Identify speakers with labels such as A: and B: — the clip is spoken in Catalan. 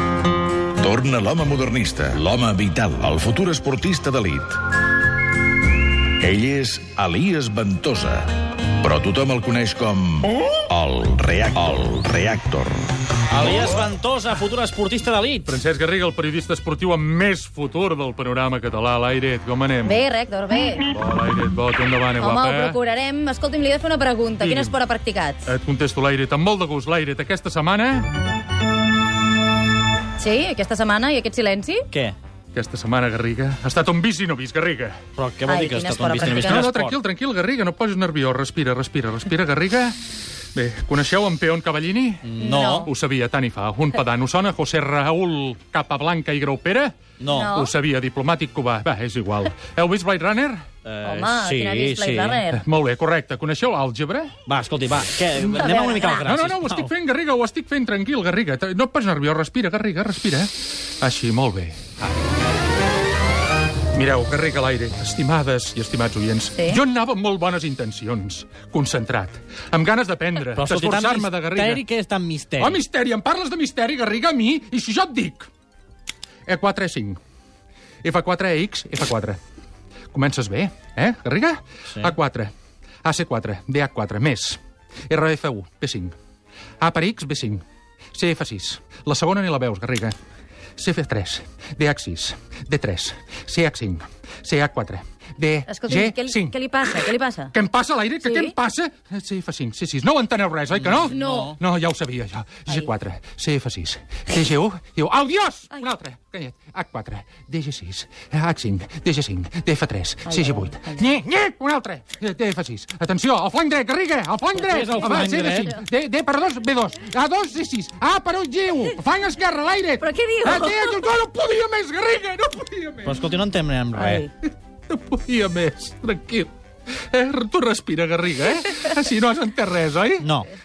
A: Torna l'home modernista, l'home vital, el futur esportista d'elit. Ell és Elias Ventosa, però tothom el coneix com... El Reactor. El Reactor.
B: Elias Ventosa, futur esportista d'elit.
C: Francesc Garriga, el periodista esportiu amb més futur del panorama català. L'Airet, com anem?
D: Bé, Rector, bé.
C: Bo, l'Airet, bo, tu endavant, eh,
D: Home,
C: guapa.
D: ho procurarem. Escolti'm, li he de fer una pregunta. Quin
C: Digui'm.
D: esport ha practicat?
C: Et contesto, l'Airet, amb molt de gust. L'Airet, aquesta setmana...
D: Sí, aquesta setmana i aquest silenci?
B: Què?
C: Aquesta setmana, Garriga, ha estat un vis i no vis, Garriga.
B: Però què vol
D: Ai,
B: dir que
D: quin
B: ha estat
D: esport,
B: un vist?
D: pràcticament.
B: vist?
D: Quin
C: No, no, tranquil, tranquil, Garriga, no et posis nerviós. Respira, respira, respira, Garriga. Bé, coneixeu en Peón Cavallini?
B: No,
C: Ho sabia, tant hi fa. Un pedant. Us sona José Raúl Capablanca i Graupera?
B: no.
D: No.
C: Ho sabia, diplomàtic cubà. Va, és igual. Heu vist Blade Runner?
B: Eh,
D: Home, quina display runner.
C: Molt bé, correcte. Coneixeu l'àlgebra?
B: Va, escolti, va, que, anem una mica al
C: No,
B: gra.
C: no, no, ho
B: sisplau.
C: estic fent, Garriga, ho estic fent, tranquil, Garriga. T- No et pas nerviós, respira, Garriga, respira. eh? Així, molt bé. Ah. Mireu, Garriga a l'aire, estimades i estimats oients.
D: Sí?
C: Jo anava amb molt bones intencions, concentrat, amb ganes d'aprendre,
B: Però escolti, tan
C: d'esforçar-me de Garriga.
B: misteri que és tan misteri.
C: Oh, misteri, em parles de misteri, Garriga, a mi, i si jo et dic... E E4, E5. F4, EX, F4. Comences bé, eh, Garriga?
B: Sí.
C: A4, AC4, DH4, més. RF1, B5. A per X, B5. CF6. La segona ni la veus, Garriga. CF3, DH6, D3, CH5, CH4, D,
D: Escolti'm, què, li,
C: G5.
D: què li passa? Què li passa?
C: Què em passa a l'aire? Que
D: Sí?
C: què em passa? Eh, CF5, C6. No ho enteneu res, oi que no?
D: No.
C: No, ja ho sabia, jo. G4, CF6, DG1... Diu, au, Dios!
D: Ai.
C: Un altre. Canyet. H4, DG6, H5, DG5, DF3, CG8. Nye, nye! Un altre. DF6. Atenció, al flanc dret, Garriga! Al flanc
B: Què
C: dret!
B: és el
C: Va,
B: flanc
C: CF5, D, D per 2, B2. A2, C6. A per 1, G1. Flanc esquerre, a l'aire.
D: Però què diu?
C: Ah, què? No, no podia més, Garriga! No podia més!
B: Però escolti, no entenem res.
D: Ai.
C: No podia més, tranquil. Eh, tu respira, Garriga, eh? Així no has entès res, oi?
B: No.